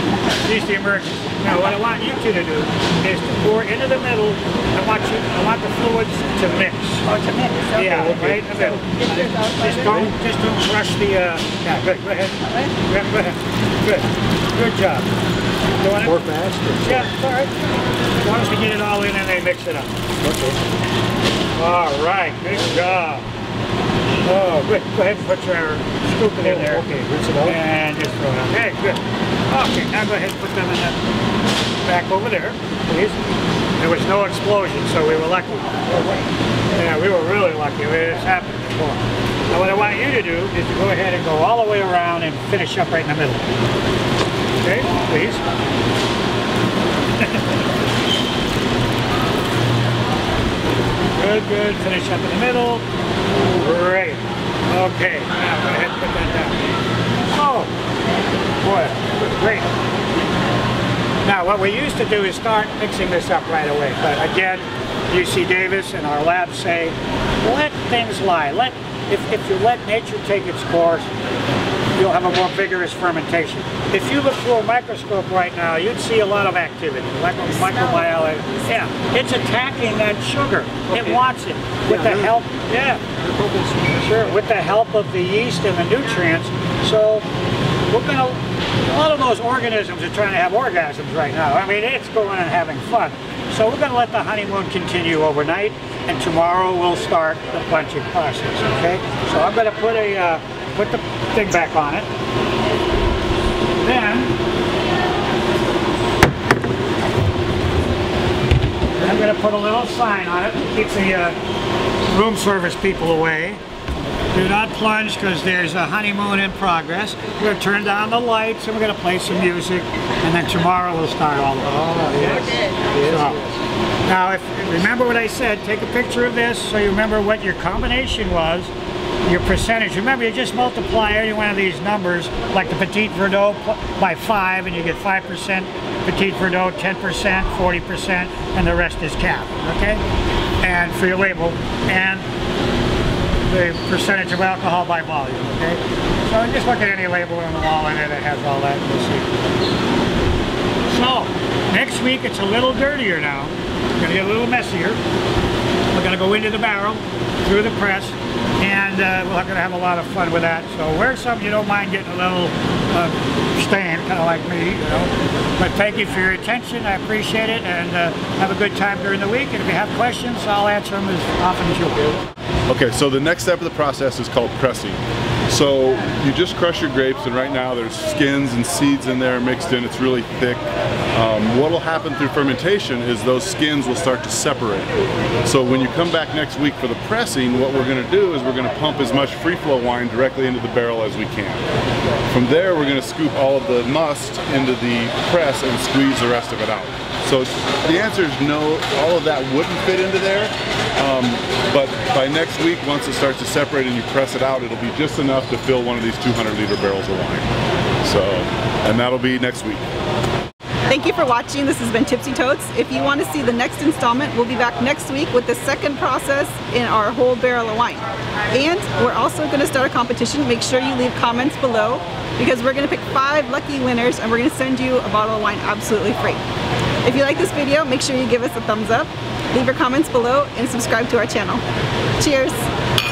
use the emergency. Now, what I want you two to do is to pour into the middle. I want you. I want the fluids to mix. Oh, to mix. Okay. Yeah, right in the middle. Just don't, just don't crush the. Uh, yeah, good. Go ahead. Yeah, go ahead. Good. Good job. Doing it? More fast. or- Yeah, all right. As long as we get it all in and they mix it up. Okay. All right, good job. Oh, good. Go ahead and put your scoop it in there. Okay, rinse it out. And just throw it out. Okay, good. Okay, now go ahead and put them in the back over there, please. There was no explosion, so we were lucky. Yeah, we were really lucky. It's happened before. Now what I want you to do is to go ahead and go all the way around and finish up right in the middle. Okay, please. Good, good. Finish up in the middle. Great. Okay, now go ahead and put that down. Oh, boy, great. Now, what we used to do is start mixing this up right away. But again, UC Davis and our labs say, let things lie. Let if, if you let nature take its course, you'll have a more vigorous fermentation. If you look through a microscope right now, you'd see a lot of activity, like microbiology. Yeah, it's attacking that sugar. It wants it with the help. Yeah, sure, with the help of the yeast and the nutrients. So we're gonna. A lot of those organisms are trying to have orgasms right now. I mean, it's going and having fun. So we're going to let the honeymoon continue overnight, and tomorrow we'll start the bunching process. Okay? So I'm going to put a uh, put the thing back on it. Then I'm going to put a little sign on it to keep the uh, room service people away. Do not plunge because there's a honeymoon in progress. We're going to turn down the lights and we're going to play some music, and then tomorrow we'll start all over. Ah, yes. Yes, So, now, if remember what I said, take a picture of this so you remember what your combination was, your percentage. Remember, you just multiply any one of these numbers, like the Petit Verdot, by five, and you get 5% Petit Verdot, 10%, 40%, and the rest is cap, okay? And for your label, and the percentage of alcohol by volume, okay? So just look at any label on the wall in there that has all that, you'll see. So, next week it's a little dirtier now. It's gonna get a little messier. We're gonna go into the barrel, through the press, and uh, we're gonna have a lot of fun with that. So wear something you don't mind getting a little uh, stain, kind of like me, you know. But thank you for your attention. I appreciate it, and uh, have a good time during the week. And if you have questions, I'll answer them as often as you want. Okay, so the next step of the process is called pressing. So you just crush your grapes, and right now there's skins and seeds in there mixed in. It's really thick. Um, what will happen through fermentation is those skins will start to separate. So when you come back next week for the pressing, what we're going to do is we're going to pump as much free flow wine directly into the barrel as we can. From there, we're going to scoop all of the must into the press and squeeze the rest of it out. So the answer is no, all of that wouldn't fit into there. Um, but by next week, once it starts to separate and you press it out, it'll be just enough to fill one of these 200 liter barrels of wine. So, and that'll be next week. Thank you for watching. This has been Tipsy Totes. If you want to see the next installment, we'll be back next week with the second process in our whole barrel of wine. And we're also going to start a competition. Make sure you leave comments below because we're going to pick five lucky winners and we're going to send you a bottle of wine absolutely free. If you like this video, make sure you give us a thumbs up, leave your comments below, and subscribe to our channel. Cheers!